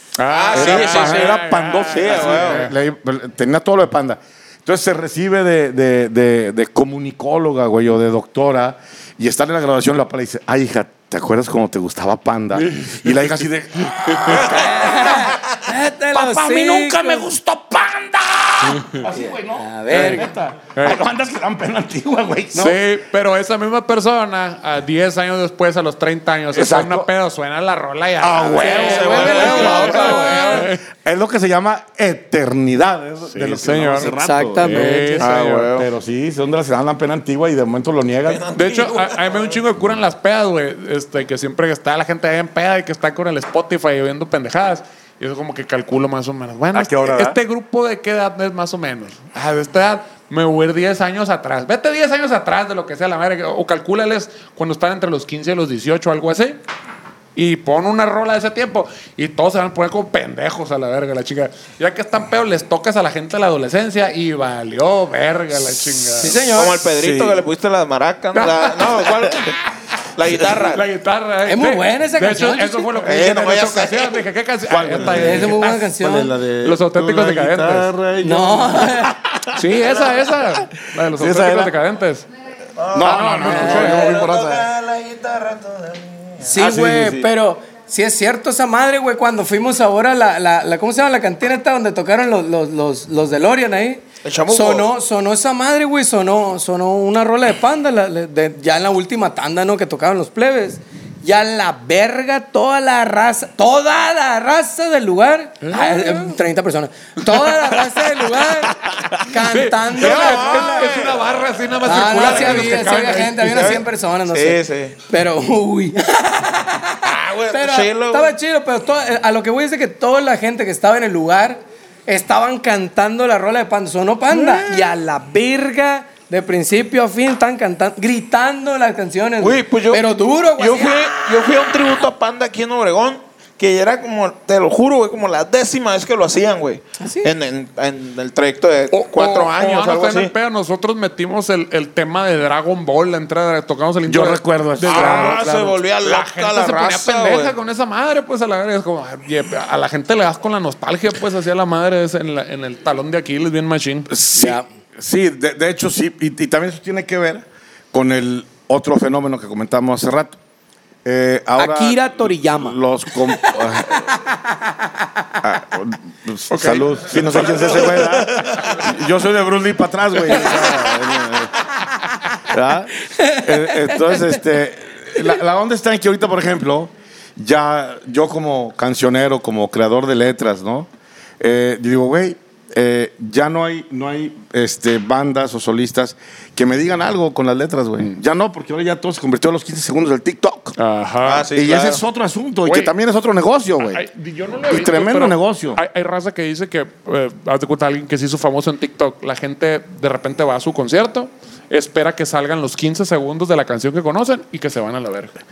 Ah, era, pan- era pandocea, güey. pandocea, güey. Le- le- Tenía todo lo de panda. Entonces se recibe de, de- de- de comunicóloga, güey, o de doctora, y están en la graduación, la papá le dice, ay, hija, ¿te acuerdas cuando te gustaba panda? Y la hija así de, Este papá, a mí hocico. nunca me gustó panda. Así, güey, ¿no? A ver. Neta. Hay bandas que dan pena antigua, güey. ¿no? Sí, pero esa misma persona, a 10 años después, a los 30 años, se pone Exacto. una pedo, suena la rola y Ah, güey, se se vuelve vuelve loco, loco, güey. güey. Es lo que se llama eternidad. es de lo que señor. hablamos hace rato, Exactamente. güey. Sí, Ah, señor. güey, Pero sí, son de las que dan la pena antigua y de momento lo niegan. De hecho, a, a mí me da un chingo de cura en las pedas, güey. Este, que siempre está la gente ahí en peda y que está con el Spotify y viendo pendejadas. Y eso como que calculo más o menos. Bueno, ¿A qué hora, este, verdad? este grupo de qué edad es más o menos. Ah, de esta edad me voy a ir 10 años atrás. Vete 10 años atrás de lo que sea la madre. O calcúlales cuando están entre los 15 y los 18 o algo así. Y pon una rola de ese tiempo. Y todos se van a poner como pendejos a la verga, la chica. Ya que están peor, les tocas a la gente de la adolescencia y valió verga la chingada. Sí, señor. Como el Pedrito Sí. que le pusiste las maracas. la- no, ¿cuál? La guitarra. La guitarra. eh. Es muy Sí. buena esa de canción, Hecho, eso chico. fue lo que Eh, dije no en voy a esa hacer. ocasión. Dije, ¿qué canción? ¿Cuál? Ah, esta, Es eh. muy buena ¿Cuál es canción. la de Los auténticos tú, la decadentes? guitarra y yo? No. Sí, esa, esa. La de los Sí, auténticos esa era. decadentes. No, no, no, no, no, yo voy por esa. La guitarra todavía. Sí, Ah, sí, güey, sí, sí. pero sí es cierto esa madre, güey, cuando fuimos ahora a la, la, la- ¿cómo se llama? La cantina esta donde tocaron los, los, los, los DeLorean ahí. El chamuco. Sonó, sonó esa madre, güey, sonó, sonó una rola de panda, la- la- de- ya en la última tanda, ¿no? Que tocaban los plebes. Ya la verga, toda la raza, toda la raza del lugar, Mm. ah, eh, 30 personas, toda la raza del lugar Sí, cantando. la es- es, es una barra así nada más Ah, circular. no, sí que los que había, sí caben había ahí. gente, había unas 100 personas, no Sí, sé. sí. Pero, uy. Ah, güey, Pero chilo, estaba güey. chido, pero todo- a lo que voy es de que toda la gente que estaba en el lugar estaban cantando la rola de Panda. Sonó Panda. Y a la verga, de principio a fin, están cantando, gritando las canciones. Güey, güey. pues yo- pero duro, güey. Yo así, fui, ¡ah! yo fui a un tributo a Panda aquí en Obregón, que era como, te lo juro, güey, como la décima vez que lo hacían, güey. ¿Ah, sí? En, en- en el trayecto de O- cuatro o- años, o algo no está en así. el pedo, nosotros metimos el, el tema de Dragon Ball, la entrada, tocamos el intro. Yo de- recuerdo eso. de Ah, Dragon Ball. Claro, se claro. volvía La loca gente la, se ponía raza, pendeja güey. con esa madre, pues a la verga. Es como, "Oye, a la gente le das con la nostalgia, pues así a la madre es en, la- en el talón de Aquiles, bien machine. Sí, Ya. sí de, de hecho sí. Y, y también eso tiene que ver con el otro fenómeno que comentamos hace rato. Eh, ahora, Akira Toriyama. Los com- Ah, pues, Salud. Sí, no sé quién es ese güey. ¿verdad? Yo soy de Bruce Lee para atrás, güey. O sea, ¿verdad? Eh, Entonces, este, la, la onda está en que ahorita, por ejemplo, ya yo como cancionero, como creador de letras, ¿no? Eh, yo digo, güey, eh, ya no hay, no hay este, bandas o solistas que me digan algo con las letras, güey. Mm. Ya no, porque ahora ya todo se convirtió en los 15 segundos del TikTok. Ajá. Ah, sí, y claro. ese es otro asunto, y Güey. que también es otro negocio, güey. Ay, yo no lo he Y visto, tremendo pero negocio. Hay, hay raza que dice que, eh, haz de cuenta, alguien que se hizo famoso en TikTok, la gente de repente va a su concierto, espera que salgan los 15 segundos de la canción que conocen y que se van a la verga.